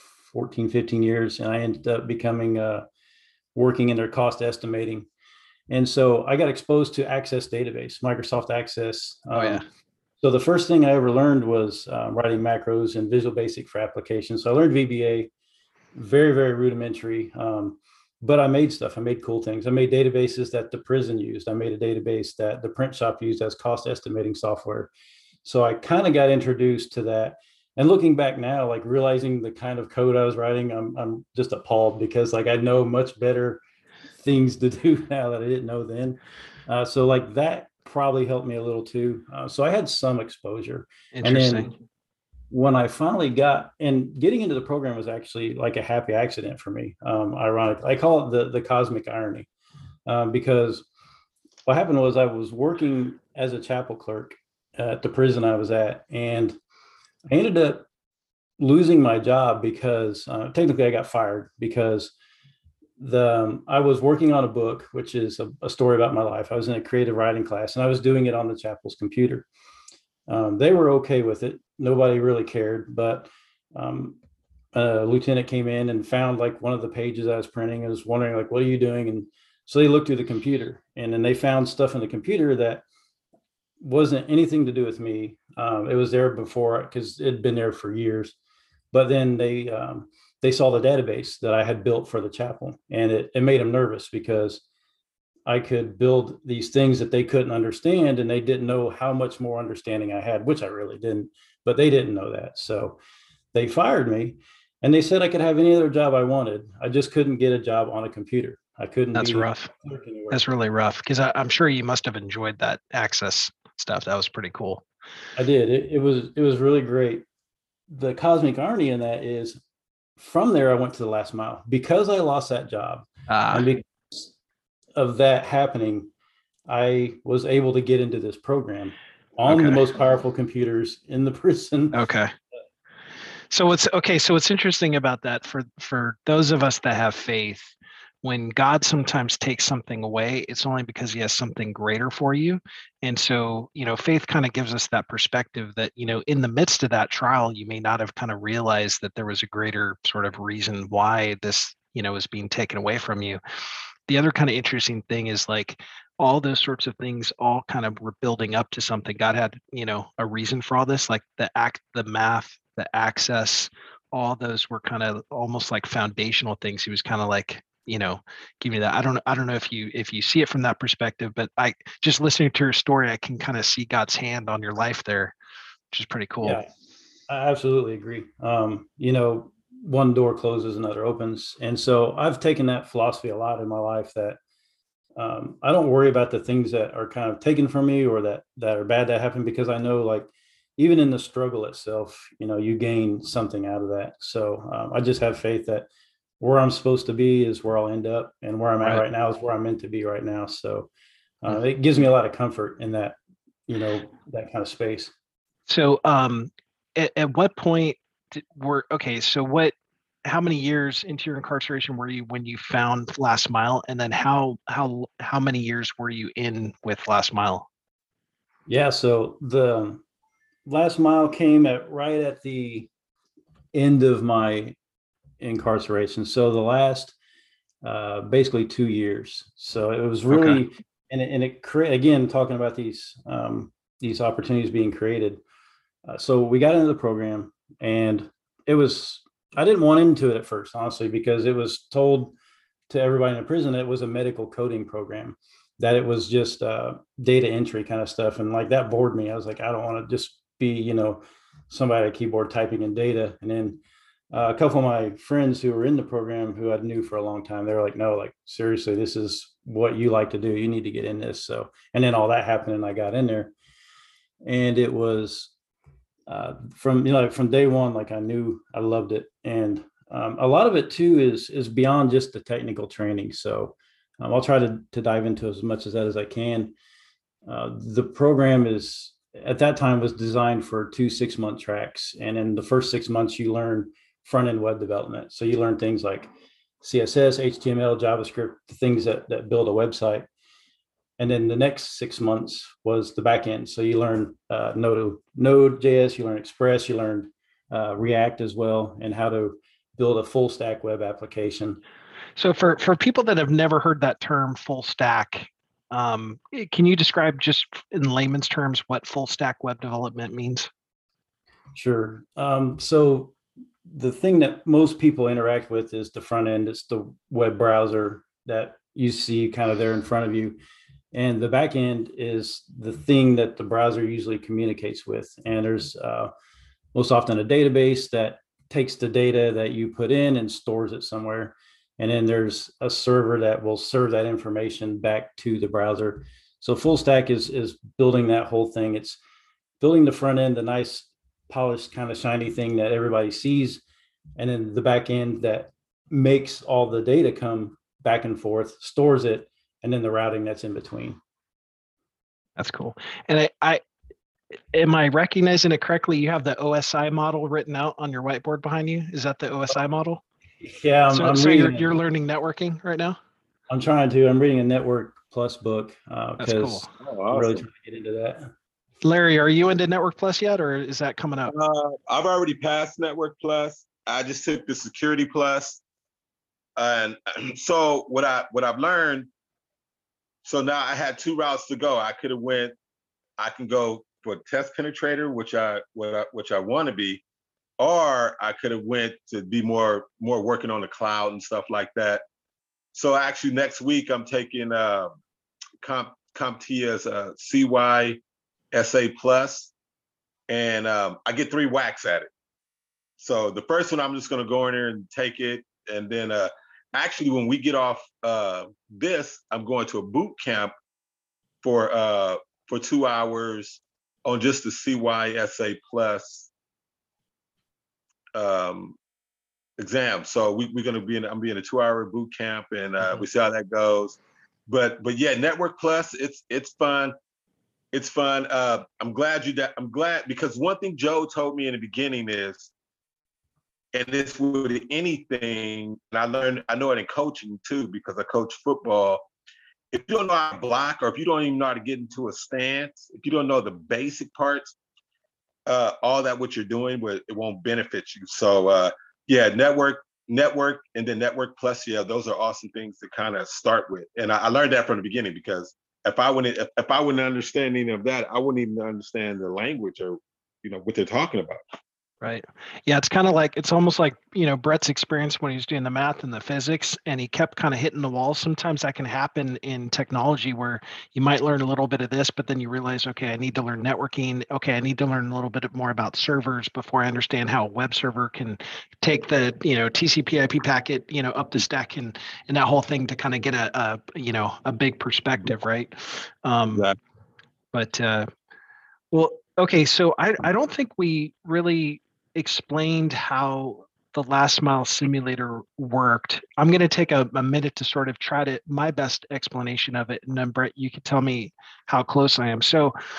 14 15 years and i ended up becoming uh, working in their cost estimating. And so i got exposed to access database microsoft access um, oh yeah So the first thing I ever learned was uh, writing macros and Visual Basic for applications. So I learned VBA, very very rudimentary. Um, but I made stuff. I made cool things. I made databases that the prison used. I made a database that the print shop used as cost estimating software. So I kind of got introduced to that. And looking back now, like realizing the kind of code I was writing, I'm I'm just appalled because like I know much better things to do now that I didn't know then. Uh, so like that probably helped me a little too. Uh, so I had some exposure. Interesting. And then when I finally got and getting into the program was actually like a happy accident for me. Um, ironic, I call it the the cosmic irony, um, because what happened was I was working as a chapel clerk at the prison I was at, and I ended up losing my job because uh, technically I got fired because the um, I was working on a book, which is a, a, story about my life. I was in a creative writing class, and I was doing it on the chapel's computer. Um, they were okay with it. Nobody really cared, but um, a lieutenant came in and found like one of the pages I was printing. I was wondering like, "What are you doing?" And so they looked through the computer, and then they found stuff in the computer that wasn't anything to do with me. Um, it was there before because it had been there for years. But then they um, they saw the database that I had built for the chapel, and it, it made them nervous because I could build these things that they couldn't understand, and they didn't know how much more understanding I had, which I really didn't. But they didn't know that, so they fired me, and they said I could have any other job I wanted. I just couldn't get a job on a computer. I couldn't. That's rough. That's really rough because I'm sure you must have enjoyed that access stuff. That was pretty cool. I did. It, it was it was really great. The cosmic irony in that is from there I went to the last mile because I lost that job. Uh, and because of that happening, I was able to get into this program on okay. the most powerful computers in the prison. Okay. So what's okay, so what's interesting about that for for those of us that have faith, when God sometimes takes something away, it's only because he has something greater for you. And so, you know, faith kind of gives us that perspective that, you know, in the midst of that trial, you may not have kind of realized that there was a greater sort of reason why this, you know, is being taken away from you. The other kind of interesting thing is like all those sorts of things all kind of were building up to something. God had, you know, a reason for all this, like the act, the math, the access, all those were kind of almost like foundational things. He was kind of like, you know give me that. I don't i don't know if you if you see it from that perspective but i just listening to your story i can kind of see god's hand on your life there which is pretty cool. Yeah i absolutely agree. Um you know one door closes another opens and so i've taken that philosophy a lot in my life that um, i don't worry about the things that are kind of taken from me or that that are bad that happen because i know like even in the struggle itself you know you gain something out of that. So um, i just have faith that where I'm supposed to be is where I'll end up, and where I'm right. at right now is where I'm meant to be right now. So uh, mm. it gives me a lot of comfort in that, you know, that kind of space. So, um, at, at what point did, were okay? So, what? How many years into your incarceration were you when you found Last Mile, and then how how how many years were you in with Last Mile? Yeah, so the Last Mile came at right at the end of my incarceration. So the last uh, basically two years. So it was really, okay. and it, and it create again talking about these um, these opportunities being created. Uh, so we got into the program, and it was I didn't want into it at first, honestly, because it was told to everybody in the prison it was a medical coding program, that it was just uh, data entry kind of stuff, and like that bored me. I was like, I don't want to just be you know somebody at a keyboard typing in data, and then uh, a couple of my friends who were in the program who I knew for a long time, they were like, no, like seriously, this is what you like to do. You need to get in this. So, and then all that happened and I got in there and it was uh, from, you know, from day one, like I knew I loved it. And um, a lot of it too is, is beyond just the technical training. So um, I'll try to, to dive into as much as that as I can. Uh, the program is at that time was designed for two six month tracks. And in the first six months, you learn front end web development. So you learn things like CSS, HTML, JavaScript, the things that, that build a website. And then the next six months was the back end. So you learn uh, Node, Node.js, you learn Express, you learn uh, React as well, and how to build a full stack web application. So for for people that have never heard that term full stack, Um, can you describe just in layman's terms what full stack web development means? Sure. Um, so the thing that most people interact with is the front end. It's the web browser that you see kind of there in front of you. And the back end is the thing that the browser usually communicates with. And there's uh, most often a database that takes the data that you put in and stores it somewhere. And then there's a server that will serve that information back to the browser. So full stack is is building that whole thing. It's building the front end, the nice polished kind of shiny thing that everybody sees, and then the back end that makes all the data come back and forth, stores it, and then the routing that's in between. That's cool. And I, I am I recognizing it correctly? You have the OSI model written out on your whiteboard behind you. Is that the OSI model? Yeah, I'm, so I'm so reading. you're, you're learning networking right now. I'm trying to. I'm reading a Network Plus book uh, That's because cool. Oh, I'm really trying to get into that. Larry, are you into Network Plus yet, or is that coming up? Uh, I've already passed Network Plus. I just took the Security Plus, and so what I what I've learned. So now I had two routes to go. I could have went. I can go for test penetrator, which I what I, which I want to be, or I could have went to be more more working on the cloud and stuff like that. So actually, next week I'm taking uh, Comp CompTIA's uh, CY SA Plus, and um, I get three whacks at it. So the first one, I'm just going to go in there and take it, and then uh, actually, when we get off uh, this, I'm going to a boot camp for uh, for two hours on just the CYSA Plus um, exam. So we, we're going to be in. I'm being a two hour boot camp, and uh, we see how that goes. But but yeah, Network Plus, it's it's fun it's fun. Uh, I'm glad you. I'm glad because one thing Joe told me in the beginning is, and this with anything, and I learned. I know it in coaching too because I coach football. If you don't know how to block, or if you don't even know how to get into a stance, if you don't know the basic parts, uh, all that what you're doing, will- it won't benefit you. So uh, yeah, network, network, and then network plus. Yeah, those are awesome things to kind of start with. And I, I learned that from the beginning because if I wouldn't if, I wouldn't understand any of that, I wouldn't even understand the language or you know what they're talking about. Right. Yeah, it's kind of like it's almost like you know Brett's experience when he was doing the math and the physics, and he kept kind of hitting the wall. Sometimes that can happen in technology where you might learn a little bit of this, but then you realize, okay, I need to learn networking. Okay, I need to learn a little bit more about servers before I understand how a web server can take the you know TCP/IP packet you know up the stack and and that whole thing to kind of get a, a you know a big perspective, right? Um, Exactly. but uh, well, okay, so I I don't think we really explained how the last mile simulator worked. I'm going to take a, a minute to sort of try to my best explanation of it, and then Brett, you can tell me how close I am. So,